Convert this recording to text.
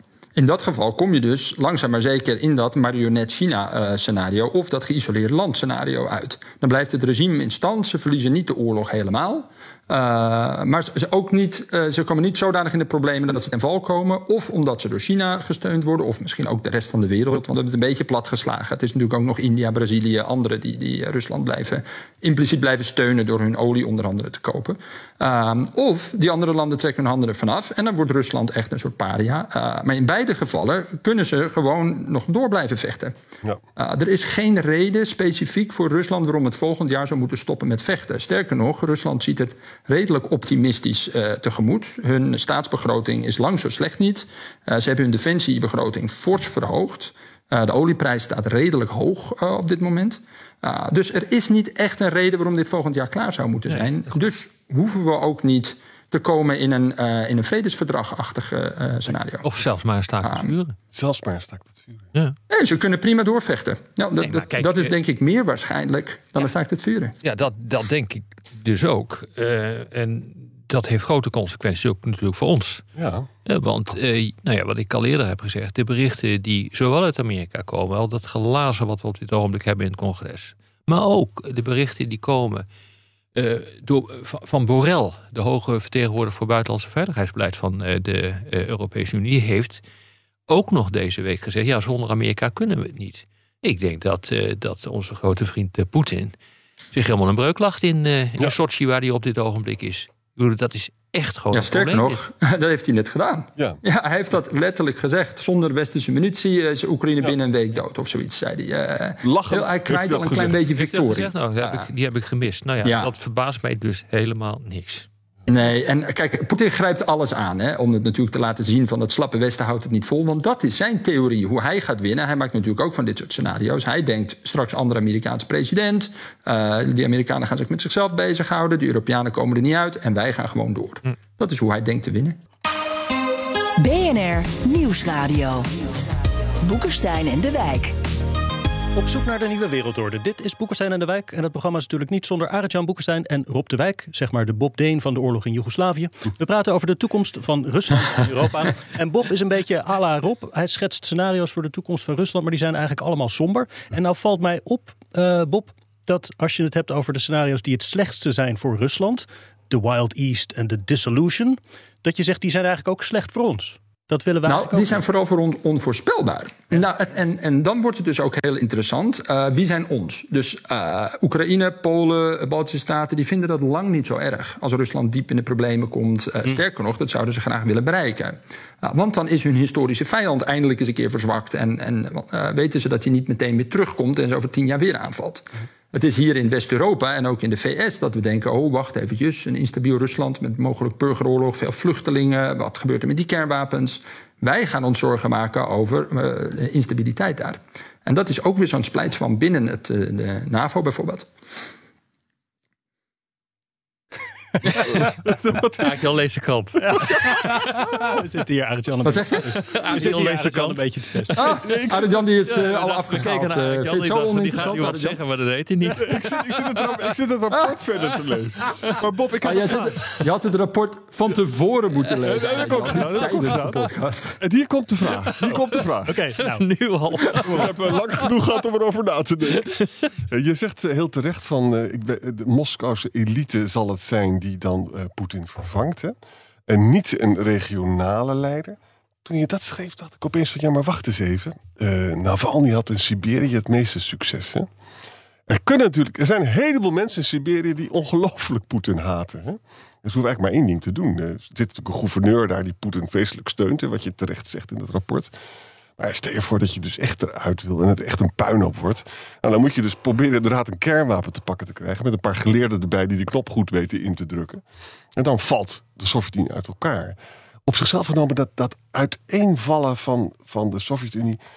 in dat geval kom je dus langzaam maar zeker in dat marionet China-scenario of dat geïsoleerd land scenario uit. Dan blijft het regime in stand, ze verliezen niet de oorlog helemaal. Uh, maar ze, ook niet, uh, ze komen niet zodanig in de problemen dat ze ten val komen. Of omdat ze door China gesteund worden, of misschien ook de rest van de wereld. Want hebben het een beetje platgeslagen. Het is natuurlijk ook nog India, Brazilië, anderen die, die Rusland blijven, impliciet blijven steunen door hun olie onder andere te kopen. Uh, of die andere landen trekken hun handen ervan af en dan wordt Rusland echt een soort paria. Maar in beide gevallen kunnen ze gewoon nog door blijven vechten. Ja. er is geen reden specifiek voor Rusland waarom het volgend jaar zou moeten stoppen met vechten. Sterker nog, Rusland ziet het redelijk optimistisch uh, tegemoet. Hun staatsbegroting is lang zo slecht niet. Uh, ze hebben hun defensiebegroting fors verhoogd. Uh, de olieprijs staat redelijk hoog op dit moment. dus er is niet echt een reden waarom dit volgend jaar klaar zou moeten zijn. Nee, dus hoeven we ook niet te komen in een, uh, in een vredesverdragachtig uh, scenario. Of zelfs maar een staakt het vuren. Zelfs maar een staakt het vuren. Ja. Nee, ze kunnen prima doorvechten. Ja, dat, nee, kijk, dat is denk ik meer waarschijnlijk dan ja, een staakt het vuren. Ja, dat, dat denk ik dus ook. Uh, en dat heeft grote consequenties ook natuurlijk voor ons. Ja. want, nou ja, wat ik al eerder heb gezegd, de berichten die zowel uit Amerika komen, al dat glazen wat we op dit ogenblik hebben in het congres, maar ook de berichten die komen uh, door, van Borrell, de hoge vertegenwoordiger voor buitenlandse veiligheidsbeleid van uh, de uh, Europese Unie, heeft ook nog deze week gezegd: ja, zonder Amerika kunnen we het niet. Ik denk dat, dat onze grote vriend Poetin zich helemaal een breuk lacht in, in ja. Sochi, waar hij op dit ogenblik is. Dat is echt gewoon. Ja, sterker nog, dat heeft hij net gedaan. Ja. ja, hij heeft dat letterlijk gezegd. Zonder westerse munitie is Oekraïne binnen een week dood, of zoiets, zei hij. Uh, Lachend. Hij krijgt al een klein beetje victorie. Nou, die, heb ik, die heb ik gemist. Nou ja, dat verbaast mij dus helemaal niks. Nee, en kijk, Poetin grijpt alles aan hè, om het natuurlijk te laten zien van het slappe Westen houdt het niet vol. Want dat is zijn theorie, hoe hij gaat winnen. Hij maakt natuurlijk ook van dit soort scenario's. Hij denkt straks andere Amerikaanse president. Uh, die Amerikanen gaan zich met zichzelf bezighouden. De Europeanen komen er niet uit en wij gaan gewoon door. Hm. Dat is hoe hij denkt te winnen. BNR Nieuwsradio. Boekenstein en de Wijk. Op zoek naar de nieuwe wereldorde. Dit is Boekenstein en de Wijk. En het programma is natuurlijk niet zonder Arend-Jan Boekenstein en Rob de Wijk. Zeg maar de Bob Deen van de oorlog in Joegoslavië. We praten over de toekomst van Rusland en Europa. En Bob is een beetje à la Rob. Hij schetst scenario's voor de toekomst van Rusland. Maar die zijn eigenlijk allemaal somber. En nou valt mij op, uh, Bob, dat als je het hebt over de scenario's die het slechtste zijn voor Rusland. De Wild East en de Dissolution. Dat je zegt die zijn eigenlijk ook slecht voor ons. Dat willen wij nou, die zijn vooral voor ons onvoorspelbaar. Nou, en, en dan wordt het dus ook heel interessant. Uh, wie zijn ons? Dus uh, Oekraïne, Polen, Baltische Staten, die vinden dat lang niet zo erg. Als Rusland diep in de problemen komt. Uh, sterker nog, dat zouden ze graag willen bereiken. want dan is hun historische vijand eindelijk eens een keer verzwakt. En, en weten ze dat hij niet meteen weer terugkomt en ze over tien jaar weer aanvalt. Het is hier in West-Europa en ook in de VS dat we denken: oh, wacht eventjes, een instabiel Rusland met mogelijk burgeroorlog, veel vluchtelingen. Wat gebeurt er met die kernwapens? Wij gaan ons zorgen maken over uh, instabiliteit daar. En dat is ook weer zo'n splijts van binnen het, uh, de NAVO bijvoorbeeld. Eigenlijk al deze kant. We zitten hier Arjan Wat zeg je? We zitten hier Arjan een beetje te testen. Ah, Arjan die is uh, al afgehaald. Uh, vind je zo oninteressant? Die gaat zeggen, maar dat weet hij niet. ik, zit, ik, zit het, ik zit het rapport verder te lezen. Maar Bob, ik ah, had ah, Je had het rapport van tevoren moeten lezen. Dat heb ik ook podcast. En hier komt de vraag. Hier komt de vraag. Oké, nou. nu al. Ik heb lang genoeg gehad om erover na te denken. Je zegt heel terecht van de Moskouse elite zal het zijn die dan uh, Poetin vervangt. En niet een regionale leider. Toen je dat schreef, dacht ik opeens van ja, maar wacht eens even. Uh, Navalny had in Siberië het meeste succes. Hè? Er, kunnen natuurlijk, er zijn een heleboel mensen in Siberië die ongelooflijk Poetin haten. Hè? Dus hoeven eigenlijk maar één ding te doen. Er zit natuurlijk een gouverneur daar die Poetin feestelijk steunt. Hè, wat je terecht zegt in dat rapport. Maar stel je voor dat je dus echt eruit wil en het echt een puinhoop wordt. Nou, dan moet je dus proberen inderdaad een kernwapen te pakken te krijgen. Met een paar geleerden erbij die de knop goed weten in te drukken. En dan valt de Sovjet-Unie uit elkaar. Op zichzelf genomen, dat, dat uiteenvallen van, van de Sovjet-Unie.